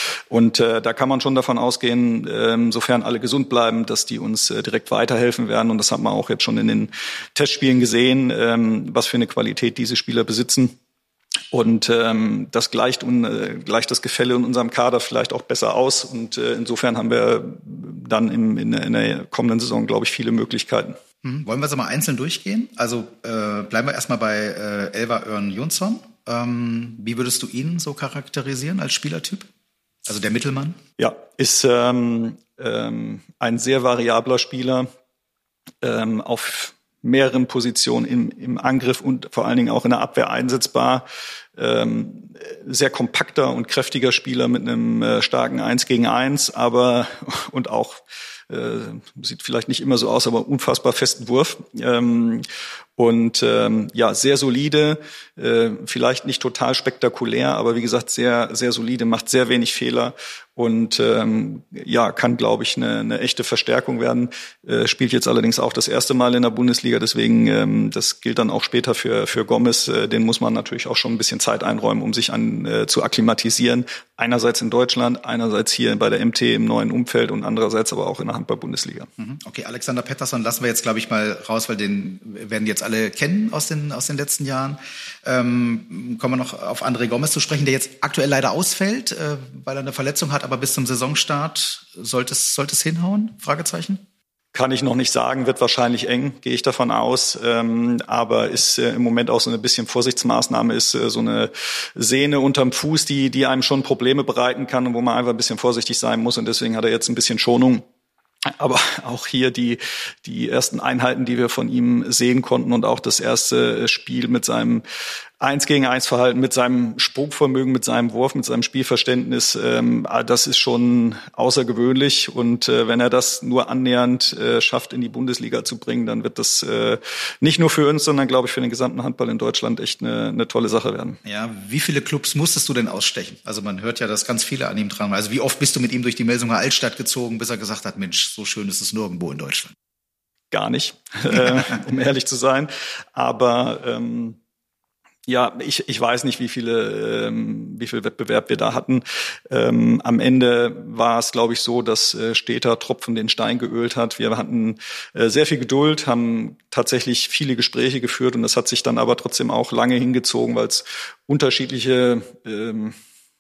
Und äh, da kann man schon davon ausgehen, ähm, sofern alle gesund bleiben, dass die uns äh, direkt weiterhelfen werden. Und das hat man auch jetzt schon in den Testspielen gesehen, ähm, was für eine Qualität diese Spieler besitzen. Und ähm, das gleicht, un, äh, gleicht das Gefälle in unserem Kader vielleicht auch besser aus. Und äh, insofern haben wir dann im, in, in der kommenden Saison, glaube ich, viele Möglichkeiten. Mhm. Wollen wir sie mal einzeln durchgehen? Also äh, bleiben wir erstmal bei äh, Elva Örn Jonsson. Ähm, wie würdest du ihn so charakterisieren als Spielertyp? Also der Mittelmann? Ja, ist ähm, ähm, ein sehr variabler Spieler ähm, auf mehreren Positionen im, im Angriff und vor allen Dingen auch in der Abwehr einsetzbar. Ähm, sehr kompakter und kräftiger Spieler mit einem äh, starken Eins gegen Eins, aber und auch äh, sieht vielleicht nicht immer so aus, aber unfassbar festen Wurf. Ähm, und ähm, ja, sehr solide, äh, vielleicht nicht total spektakulär, aber wie gesagt, sehr, sehr solide, macht sehr wenig Fehler und ähm, ja, kann, glaube ich, eine, eine echte Verstärkung werden. Äh, spielt jetzt allerdings auch das erste Mal in der Bundesliga, deswegen ähm, das gilt dann auch später für für Gomez. Äh, den muss man natürlich auch schon ein bisschen Zeit einräumen, um sich an äh, zu akklimatisieren. Einerseits in Deutschland, einerseits hier bei der MT im neuen Umfeld und andererseits aber auch in der Handball-Bundesliga. Mhm. Okay, Alexander Pettersson lassen wir jetzt, glaube ich, mal raus, weil den werden jetzt alle kennen aus den aus den letzten Jahren. Ähm, kommen wir noch auf André Gomez zu sprechen, der jetzt aktuell leider ausfällt, äh, weil er eine Verletzung hat aber bis zum Saisonstart sollte es, sollte es hinhauen? Fragezeichen? Kann ich noch nicht sagen, wird wahrscheinlich eng, gehe ich davon aus. Ähm, aber ist äh, im Moment auch so eine bisschen Vorsichtsmaßnahme, ist äh, so eine Sehne unterm Fuß, die, die einem schon Probleme bereiten kann und wo man einfach ein bisschen vorsichtig sein muss. Und deswegen hat er jetzt ein bisschen Schonung. Aber auch hier die, die ersten Einheiten, die wir von ihm sehen konnten und auch das erste Spiel mit seinem eins gegen eins Verhalten, mit seinem Sprungvermögen, mit seinem Wurf, mit seinem Spielverständnis, ähm, ah, das ist schon außergewöhnlich. Und äh, wenn er das nur annähernd äh, schafft, in die Bundesliga zu bringen, dann wird das äh, nicht nur für uns, sondern glaube ich für den gesamten Handball in Deutschland echt eine, eine tolle Sache werden. Ja, wie viele Clubs musstest du denn ausstechen? Also man hört ja, dass ganz viele an ihm dran. Also wie oft bist du mit ihm durch die Melsunger Altstadt gezogen, bis er gesagt hat, Mensch, so schön ist es nirgendwo in Deutschland? Gar nicht, äh, um ehrlich zu sein. Aber ähm, ja, ich, ich weiß nicht, wie viele, ähm, wie viel Wettbewerb wir da hatten. Ähm, am Ende war es, glaube ich, so, dass äh, Steter Tropfen den Stein geölt hat. Wir hatten äh, sehr viel Geduld, haben tatsächlich viele Gespräche geführt und das hat sich dann aber trotzdem auch lange hingezogen, weil es unterschiedliche ähm,